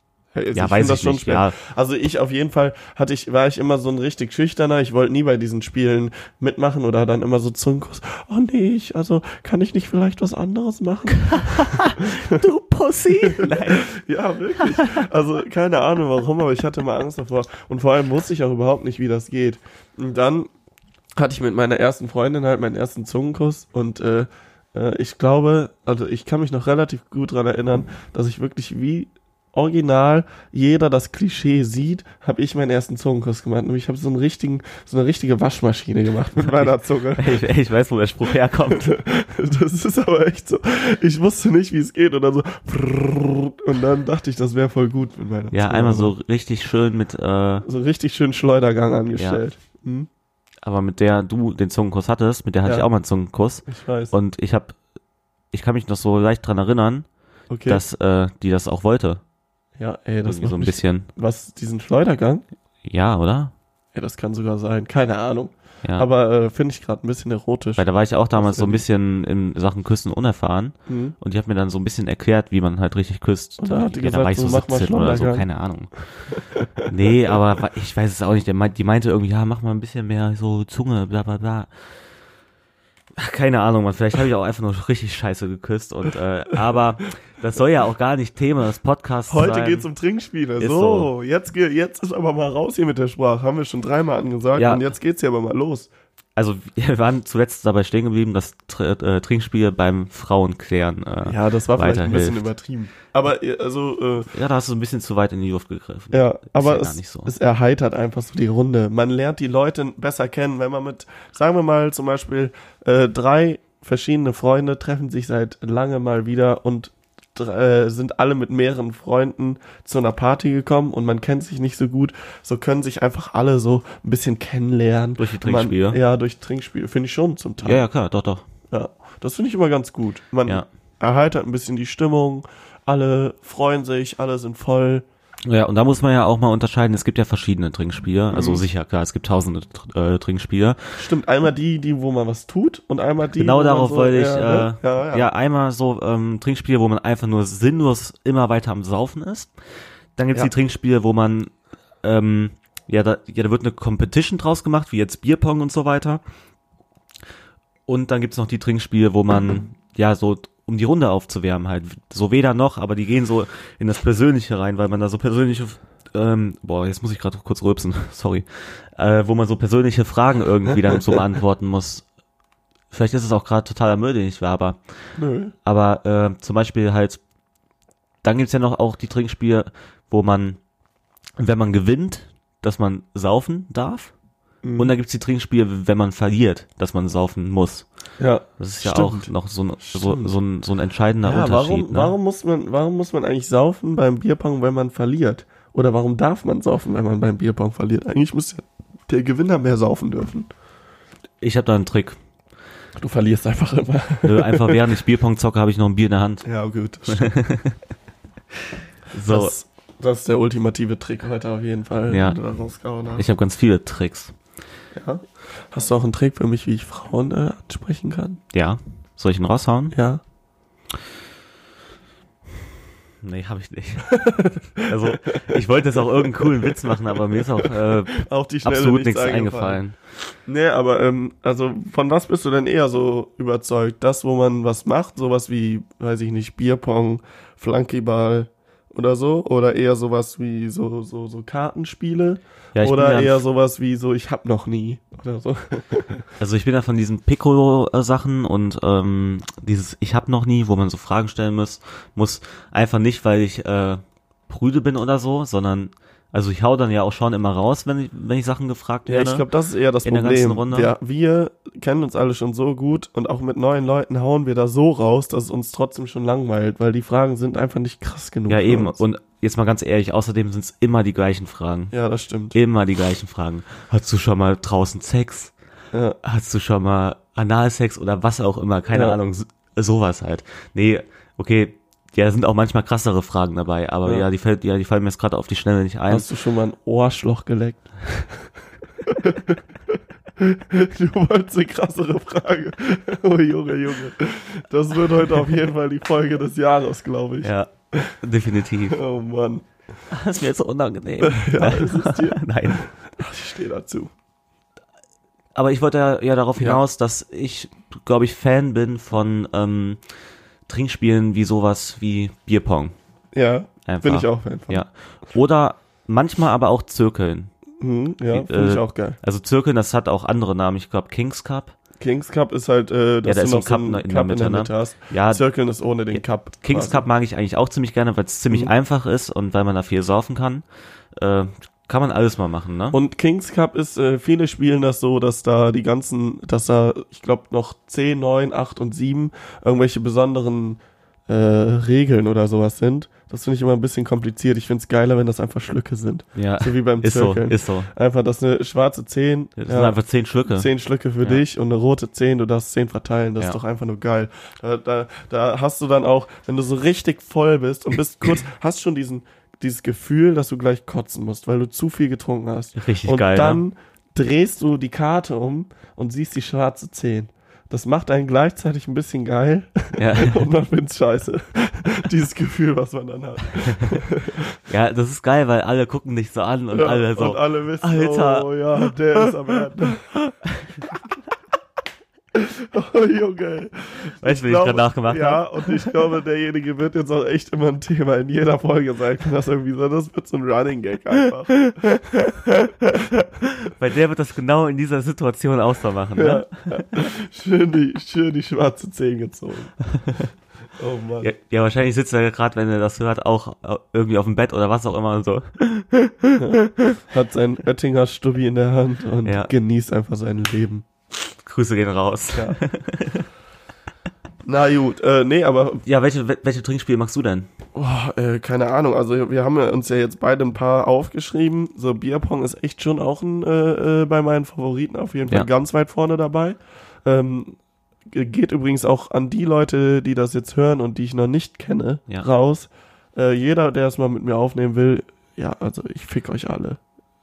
Hey, also Ja, ich weiß find das ich schon nicht, spät. ja. Also ich auf jeden Fall hatte ich, war ich immer so ein richtig schüchterner. Ich wollte nie bei diesen Spielen mitmachen oder dann immer so Zungenkuss. Oh nee, ich, also kann ich nicht vielleicht was anderes machen? Du Pussy! Nein. ja, wirklich. Also keine Ahnung warum, aber ich hatte mal Angst davor. Und vor allem wusste ich auch überhaupt nicht, wie das geht. Und dann hatte ich mit meiner ersten Freundin halt meinen ersten Zungenkuss und äh, äh, ich glaube, also ich kann mich noch relativ gut dran erinnern, dass ich wirklich wie original jeder das Klischee sieht, habe ich meinen ersten Zungenkuss gemacht. Und ich habe so einen richtigen, so eine richtige Waschmaschine gemacht mit meiner Zunge. Ich, ich weiß, wo der Spruch herkommt. Das ist aber echt so. Ich wusste nicht, wie es geht. Und dann so. Und dann dachte ich, das wäre voll gut mit meiner Ja, Zunge. einmal so richtig schön mit, äh, So richtig schön Schleudergang angestellt. Hm? aber mit der du den Zungenkuss hattest, mit der hatte Ja. ich auch mal einen Zungenkuss. Ich weiß. Und ich hab, ich kann mich noch so leicht dran erinnern, okay. dass äh, die das auch wollte. ja, ey, das Irgendwie macht so ein mich- bisschen. Was, diesen Schleudergang? Ja, oder? Ja, das kann sogar sein. Keine Ahnung. Ja. Aber äh, finde ich gerade ein bisschen erotisch. Weil da war ich auch damals so ein bisschen in Sachen Küssen unerfahren Mhm. und ich habe mir dann so ein bisschen erklärt, wie man halt richtig küsst. Und da hat die ja, gesagt, da war ich so so, mach mal 17 oder so, Schlummergang. keine Ahnung. nee, aber wa- ich weiß es auch nicht. Der meint, die meinte irgendwie, ja, mach mal ein bisschen mehr so Zunge, bla bla bla. Ach, keine Ahnung, man, vielleicht habe ich auch einfach nur richtig scheiße geküsst und äh, aber das soll ja auch gar nicht Thema des Podcasts sein. Heute geht's um Trinkspiele. Ist So, so. Jetzt, ge- jetzt ist aber mal raus hier mit der Sprache. Haben wir schon dreimal angesagt Ja. und jetzt geht's hier aber mal los. Also wir waren zuletzt dabei stehen geblieben, dass Tr äh, Trinkspiel beim Frauenklären äh, Ja, das war vielleicht ein bisschen weiterhilft. übertrieben. Aber äh, also, äh, Ja, da hast du ein bisschen zu weit in die Luft gegriffen. ja, aber ja gar es, nicht so. es erheitert einfach so die Runde. Man lernt die Leute besser kennen, wenn man mit, sagen wir mal zum Beispiel, äh, drei verschiedene Freunde treffen sich seit lange mal wieder und dr- äh, sind alle mit mehreren Freunden zu einer Party gekommen und man kennt sich nicht so gut, so können sich einfach alle so ein bisschen kennenlernen. Durch die Und man- Trinkspiele? Ja, durch Trinkspiele, finde ich schon zum Teil. Ja, ja, klar, doch, doch. Ja, das finde ich immer ganz gut. Man Ja. erheitert ein bisschen die Stimmung, alle freuen sich, alle sind voll. Ja, und da muss man ja auch mal unterscheiden, es gibt ja verschiedene Trinkspiele. Also sicher, klar, es gibt tausende äh, Trinkspiele. Stimmt, einmal die, die, wo man was tut und einmal die. wo genau man darauf so, wollte ich, ja, äh, ne? ja, ja, ja. einmal so ähm, Trinkspiele, wo man einfach nur sinnlos immer weiter am Saufen ist. Dann gibt's Ja. die Trinkspiele, wo man, ähm, ja, da, ja, da wird eine Competition draus gemacht, wie jetzt Bierpong und so weiter. Und dann gibt's noch die Trinkspiele, wo man, ja, so um die Runde aufzuwärmen halt. So weder noch, aber die gehen so in das Persönliche rein, weil man da so persönliche, ähm, boah, jetzt muss ich gerade kurz rülpsen, sorry. Äh, wo man so persönliche Fragen irgendwie dann so beantworten muss. Vielleicht ist es auch gerade totaler Müll, den ich laber. Nö. Aber äh, zum Beispiel halt, dann gibt's ja noch auch die Trinkspiele, wo man, wenn man gewinnt, dass man saufen darf. Mhm. Und dann gibt's die Trinkspiele, wenn man verliert, dass man saufen muss. Ja, Das ist ja Stimmt. auch noch so ein, so, Stimmt. so ein, so ein entscheidender ja Unterschied. warum, ne? warum, muss man, warum muss man eigentlich saufen beim Bierpong, wenn man verliert? Oder warum darf man saufen, wenn man beim Bierpong verliert? Eigentlich muss ja der Gewinner mehr saufen dürfen. Ich habe da einen Trick. Du verlierst einfach immer. Nö, Einfach während ich Bierpong zocke, habe ich noch ein Bier in der Hand. Ja, gut. So, Das, das ist der ultimative Trick heute auf jeden Fall. Ja. den du da rausgehauen hast. ich habe ganz viele Tricks. Ja. Hast du auch einen Trick für mich, wie ich Frauen äh, ansprechen kann? Ja, soll ich ihn raushauen? Ja. Nee, habe ich nicht. Also, ich wollte jetzt auch irgendeinen coolen Witz machen, aber mir ist auch äh, Auf die Schnelle absolut nichts eingefallen. Nee, aber ähm, also von was bist du denn eher so überzeugt? Das, wo man was macht, sowas wie, weiß ich nicht, Bierpong, Flankyball oder so? Oder eher sowas wie so, so, so Kartenspiele? Ja, ich bin oder ja ein eher F- sowas wie so, ich hab noch nie oder so? Also ich bin ja von diesen Piccolo-Sachen und ähm, dieses Ich hab noch nie, wo man so Fragen stellen muss, muss einfach nicht, weil ich äh, prüde bin oder so, sondern also ich hau dann ja auch schon immer raus, wenn ich, wenn ich Sachen gefragt Ja, werde. ich glaube, das ist eher das ne? In der Problem. ganzen Runde. Wir, wir kennen uns alle schon so gut und auch mit neuen Leuten hauen wir da so raus, dass es uns trotzdem schon langweilt, weil die Fragen sind einfach nicht krass genug. ja für eben. uns. Und jetzt mal ganz ehrlich, außerdem sind's immer die gleichen Fragen. ja, das stimmt. Immer die gleichen Fragen. Hast du schon mal draußen Sex? Ja. Hast du schon mal Analsex oder was auch immer? Keine Ja. Ahnung, so, sowas halt. Nee, okay, ja, da sind auch manchmal krassere Fragen dabei, aber Ja. ja, die, fällt, ja, die fallen mir jetzt gerade auf die Schnelle nicht ein. Hast du schon mal ein Ohrschloch geleckt? du wolltest eine krassere Frage. Oh Junge, Junge. Das wird heute auf jeden Fall die Folge des Jahres, glaube ich. Ja, definitiv. Oh Mann. Das ist mir jetzt so unangenehm. Ja, es ist dir. Nein. Ach, Ich stehe dazu. Aber ich wollte ja, ja darauf hinaus, dass ich, glaube ich, Fan bin von ähm, Trinkspielen wie sowas wie Bierpong. Ja, Einfach. bin ich auch Fan von. Ja. Oder manchmal aber auch Zirkeln. Mhm, ja finde ich Äh, auch geil. Also Zirkeln, das hat auch andere Namen. Ich glaube, Kings Cup. Kings Cup ist halt, äh, dass da du ist so noch ein Cup in der Mitte, ne? hast. Ja, Zirkeln ist ohne den Ja, Cup. Kings quasi. Cup mag ich eigentlich auch ziemlich gerne, weil es ziemlich Mhm. einfach ist und weil man da viel saufen kann. Äh, kann man alles mal machen, ne? Und Kings Cup ist, äh, viele spielen das so, dass da die ganzen, dass da, ich glaube, noch 10, 9, 8 und 7 irgendwelche besonderen äh, Regeln oder sowas sind. Das finde ich immer ein bisschen kompliziert. Ich finde es geiler, wenn das einfach Schlücke sind. ja, So wie beim ist so, Zirkeln. ist so. Einfach, dass eine schwarze 10, Das sind ja, einfach zehn Schlücke. 10 Schlücke für Ja. dich und eine rote 10, du darfst 10 verteilen. Das Ja. ist doch einfach nur geil. Da, da, da hast du dann auch, wenn du so richtig voll bist und bist kurz, hast schon diesen dieses Gefühl, dass du gleich kotzen musst, weil du zu viel getrunken hast. Richtig und geil, ne? Dann drehst du die Karte um und siehst die schwarze 10. Das macht einen gleichzeitig ein bisschen geil Ja. und man find's scheiße. Dieses Gefühl, was man dann hat. Ja, das ist geil, weil alle gucken dich so an und Ja, alle so. und alle wissen, Alter. oh ja, der ist am Ende. oh Junge. weißt du, wie ich gerade nachgemacht ja, habe? und ich glaube, derjenige wird jetzt auch echt immer ein Thema in jeder Folge sein. Kann das irgendwie sein? Das wird so ein Running Gag einfach. Bei der wird das genau in dieser Situation ausmachen, ne? Schön die, schön die schwarze Zehen gezogen. Oh Mann. Ja, ja, wahrscheinlich sitzt er gerade, wenn er das hört, auch äh, irgendwie auf dem Bett oder was auch immer und so. Hat seinen Oettinger Stubbi in der Hand und Ja. genießt einfach sein Leben. Grüße gehen raus. Ja, Na gut, äh, nee, aber welche, wel- welche Trinkspiele machst du denn? Boah, äh, keine Ahnung. Also wir haben ja uns ja jetzt beide ein paar aufgeschrieben. So Bierpong ist echt schon auch ein, äh, äh, bei meinen Favoriten auf jeden Fall Ja. ganz weit vorne dabei. Ähm, ge- geht übrigens auch an die Leute, die das jetzt hören und die ich noch nicht kenne, Ja. raus. Äh, jeder, der es mal mit mir aufnehmen will, ja, also ich fick euch alle.